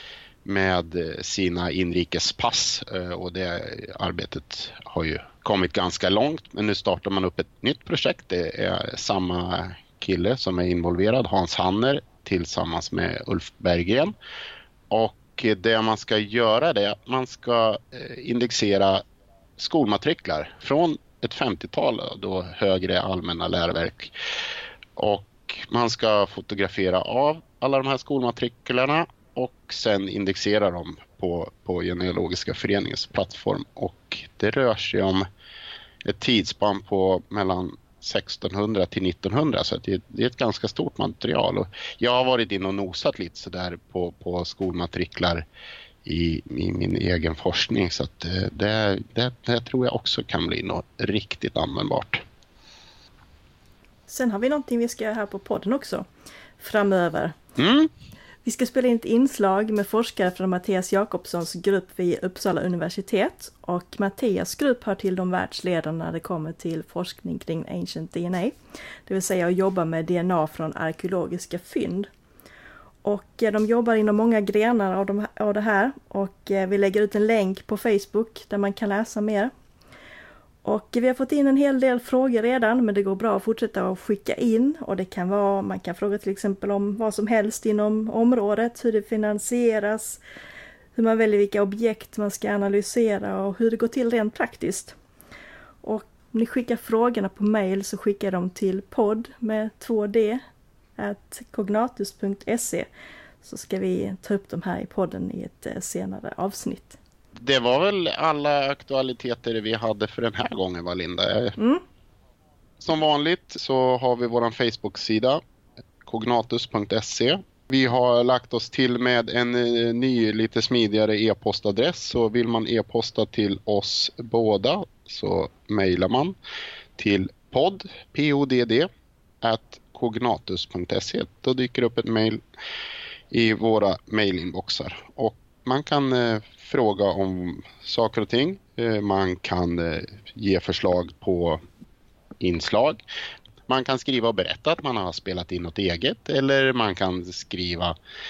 med sina inrikespass och det arbetet har ju kommit ganska långt men nu startar man upp ett nytt projekt. Det är samma kille som är involverad, Hans Hanner tillsammans med Ulf Berggren. Och Eh, det man ska göra det är att man ska eh, indexera skolmatriklar från ett 50-tal då högre allmänna läroverk. Och man ska fotografera av alla de här skolmatriklarna och sen indexera dem på, på Genealogiska föreningens plattform. Och det rör sig om ett tidsspann på mellan 1600 till 1900 så det, det, är ett ganska stort material. Och jag har varit in och nosat lite sådär på, på skolmatriklar i, i, min egen forskning så att eh, det, det, det tror jag också kan bli något riktigt användbart. Sen har vi någonting vi ska göra här på podden också framöver. Mm. Vi ska spela in ett inslag med forskare från Mattias Jakobssons grupp vid Uppsala universitet. Och Mattias grupp hör till de världsledande när det kommer till forskning kring Ancient DNA. Det vill säga att jobba med DNA från arkeologiska fynd. Och eh, de jobbar inom många grenar av, de, av det här och eh, vi lägger ut en länk på Facebook där man kan läsa mer. Och vi har fått in en hel del frågor redan men det går bra att fortsätta att skicka in. Och det kan vara, man kan fråga till exempel om vad som helst inom området, hur det finansieras, hur man väljer vilka objekt man ska analysera och hur det går till rent praktiskt. Och om ni skickar frågorna på mail så skickar de till podd med 2D kognatus.se så ska vi ta upp dem här i podden i ett eh, senare avsnitt det var väl alla aktualiteter vi hade för den här gången va Linda? Mm. Som vanligt så har vi vår Facebook-sida cognatus.se. Vi har lagt oss till med en eh, ny lite smidigare e-postadress så vill man e-posta till oss båda så mejlar man till podd, podd, at cognatus.se. Då dyker upp ett mejl i våra mejlinboxar och man kan eh, fråga om saker och ting. Eh, man kan eh, ge förslag på inslag. Man kan skriva och berätta att man har spelat in något eget eller man kan skriva